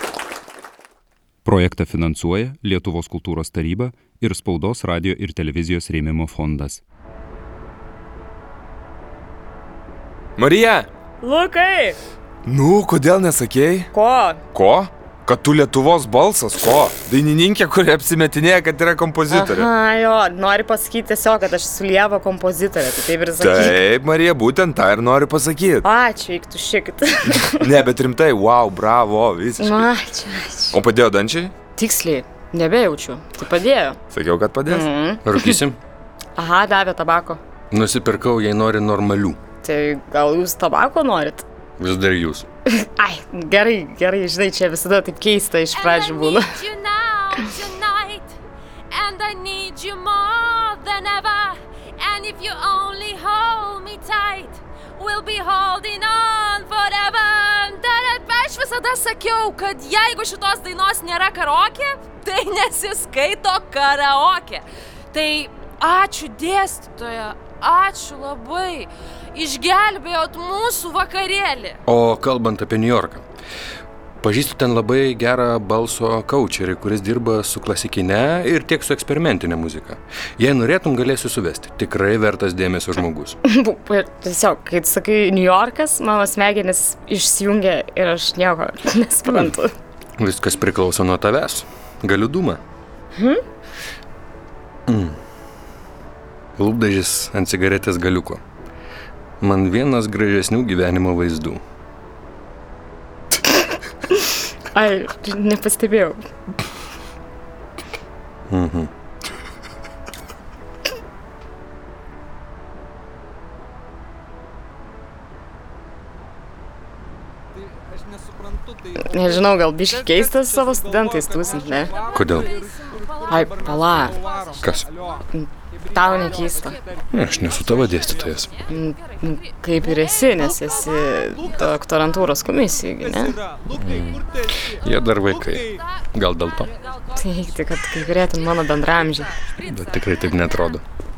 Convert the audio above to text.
Projektą finansuoja Lietuvos kultūros taryba ir Spaudos radio ir televizijos rėmimo fondas. Marija, Lukai, nu kodėl nesakėjai? ko? Ko? Kad tu Lietuvos balsas, ko? Dainininkė, kuri apsimetinėja, kad yra kompozitorė. Aha, jo, nori pasakyti tiesiog, kad aš esu Lieva kompozitorė, tai taip ir sakyk. Taip, Marija, būtent tą ir noriu pasakyti. Ačiū, eik tu šikit. Ne, bet rimtai, wow, bravo, Na, visiškai. ačiū, ačiū. O padėjo dančiai? Tiksliai, nebejaučiu. Tai padėjo. Sakiau, kad padės. Mhm. Rūkysim? Aha, davė tabako. Nusipirkau, jei nori normalių. Tai gal jūs tabako norit? Vis dar jūs. Ai, gerai, gerai, žinai, čia visada taip keista iš pradžių būna. And I need you now, tonight. And I need you more than ever. And if you only hold me tight, we'll be holding on forever. Dar aš visada sakiau, kad jeigu šitos dainos nėra karaoke, tai nesiskaito karaoke. Tai ačiū dėstytoja, ačiū labai. Išgelbėjot mūsų vakarėlį. O kalbant apie New Yorką. Pažįstu ten labai gerą balso kočerį, kuris dirba su klasikine ir tiek su eksperimentinė muzika. Jei norėtum, galėsiu suvesti. Tikrai vertas dėmesio žmogus. Bu- pa- Tiesiog, kai tu sakai New Yorkas, mano smegenis išsijungia ir aš nieko nesuprantu. Viskas priklauso nuo tavęs. Galiu dūmą. Mm. Lūpdažis ant cigaretės galiuko. Man vienas gražesnių gyvenimo vaizdų. Ai, nepastebėjau. Nežinau, gal biškai keistas savo studentais tūsint, ne? Kodėl? Ai, pala, Kas? tau nekeista. Aš nesu tavo dėstytojas. Mm, mm, Kaip ir esi, nes esi doktorantūros komisijai, ne? Jie dar vaikai. Gal dėl to. Teikti, kad kai kurie ten mano bendramžiai. Bet tikrai taip netrodo.